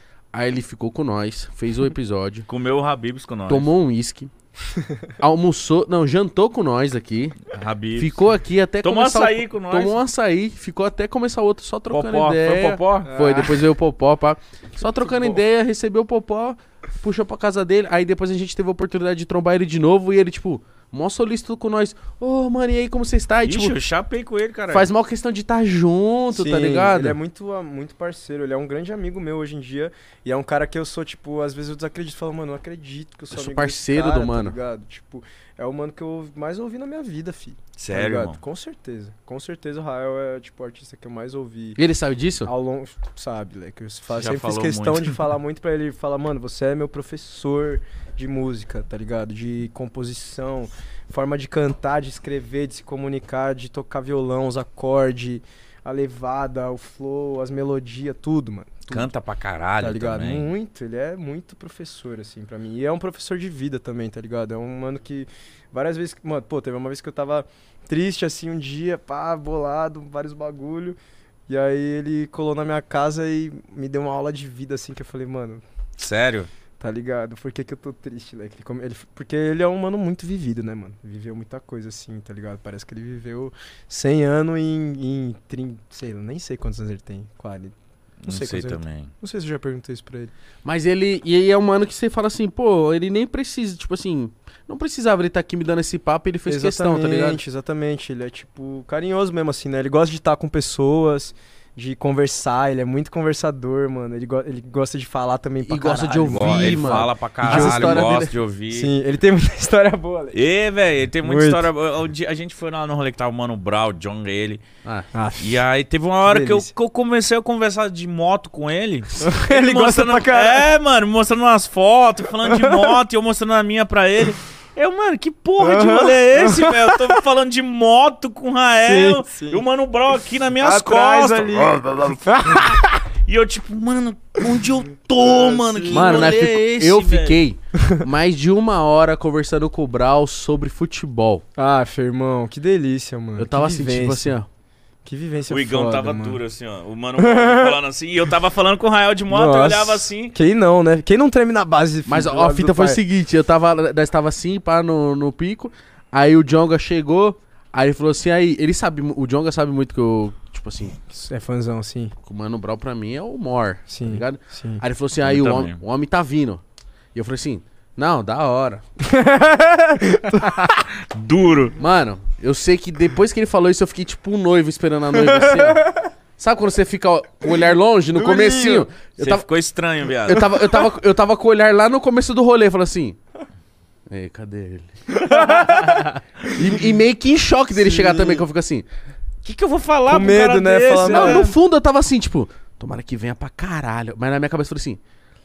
Aí ele ficou com nós, fez o episódio, Comeu o Habibs com nós. tomou um uísque, almoçou, não, jantou com nós aqui, Habibs. ficou aqui até Tomou começar. o- açaí com nós. Tomou um açaí, ficou até começar o outro só trocando Popó. ideia. Foi o Popó? Foi, depois veio o Popó, pá. Só trocando ideia, recebeu o Popó, puxou pra casa dele. Aí depois a gente teve a oportunidade de trombar ele de novo e ele, tipo, mó solícito com nós. Ô, mano, e aí, como você está? E, Ixi, tipo, eu chapei com ele, cara. faz mal questão de estar junto, tá Sim, ligado? Ele é muito, ah, muito parceiro, ele é um grande amigo meu hoje em dia. E é um cara que eu sou, tipo, às vezes eu desacredito. Falo, mano, não acredito que eu sou Eu sou amigo parceiro desse cara, do mano. Tá ligado? Tipo, é o mano que eu mais ouvi na minha vida, fi. tá Sério, ligado? irmão. Com certeza. Com certeza o Rael é, tipo, o artista que eu mais ouvi. E ele saiu disso? Ao longo, sabe, Leque? Eu fa- Já sempre fiz falou questão muito. de falar muito pra ele. Falar, mano, você é meu professor de música, tá ligado? De composição, forma de cantar, de escrever, de se comunicar, de tocar violão, os acordes, a levada, o flow, as melodias, tudo, mano. Canta pra caralho, Tá ligado? também. Muito, ele é muito professor, assim, pra mim. E é um professor de vida também, tá ligado? É um mano que várias vezes. Mano, pô, teve uma vez que eu tava triste, assim, um dia, pá, bolado, vários bagulho. E aí ele colou na minha casa e me deu uma aula de vida, assim, que eu falei, mano, Sério? tá ligado? Por que, que eu tô triste, né? Ele, come- ele- porque ele é um mano muito vivido, né, mano? Viveu muita coisa, assim, tá ligado? Parece que ele viveu 100 anos em. em 30, sei, lá, nem sei quantos anos ele tem. 40. Não, sei sei, quanto ele também. Não sei se eu já perguntei isso pra ele. Mas ele. E aí é um mano que você fala assim, pô, ele nem precisa, tipo assim. Não precisava ele estar aqui me dando esse papo, ele fez questão, tá ligado? Exatamente, exatamente. Ele é, tipo, carinhoso mesmo, assim, né? Ele gosta de estar com pessoas, de conversar, ele é muito conversador, mano. Ele, go- ele gosta de falar também pra E gosta de caralho. ouvir, Ó, ele mano. fala pra As caralho, histórias gosta dele- de ouvir. Sim, ele tem muita história boa, Alex. E, velho, tem muita Muito. história. O- o dia- A gente foi lá no rolê que tava o Mano Brown, John, ele. Ah, E aí teve uma hora que eu, delícia. que eu comecei a conversar de moto com ele. ele gosta mostrando- pra caralho. É, mano, mostrando umas fotos, falando de moto, e eu mostrando a minha pra ele. Eu, mano, que porra de rolê é esse, velho? Eu tô falando de moto com o Rael Sim, sim. e o Mano Brown aqui nas minhas Atrás costas. ali. E eu, tipo, mano, onde eu tô, mano? Que Mano, rolê nós é fico- esse, eu velho? fiquei mais de uma hora conversando com o Brau sobre futebol. ah, Firmão, que delícia, mano. Eu tava que assim, tipo assim, vivência. ó. Que vivência O Igão foda, tava mano. duro, assim, ó. O Mano falando assim. E eu tava falando com o Rael de moto, Um eu Nossa, olhava assim. Quem não, né? Quem não treme na base? Mas filho, do ó, a lado fita do foi o pai? seguinte, eu tava, nós tava assim, pá, no, no pico, aí o Jonga chegou, aí ele falou assim, aí, ele sabe, mu- o Jonga sabe muito que eu, tipo assim, É fãzão, sim. Tá que o Mano Brown pra mim é o mor, tá Sim. ligado? Sim. Aí ele falou assim, Eu aí o também. homem, o homem tá vindo. E eu falei assim, não, da hora. Duro. Mano, eu sei que depois que ele falou isso, eu fiquei tipo um noivo esperando a noiva assim, ó. Sabe quando você fica ó, com o olhar longe, no Durinho. comecinho? Eu Você tava, ficou estranho, viado. Eu tava, eu, tava, eu tava com o olhar lá no começo do rolê, falando assim. Ei, cadê ele? e, e meio que em choque dele chegar também, que eu fico assim. O que, que eu vou falar Com pro medo, cara né? desse, Falar, Não, É. no fundo eu tava assim, tipo, tomara que venha pra caralho. Mas na minha cabeça eu falei assim.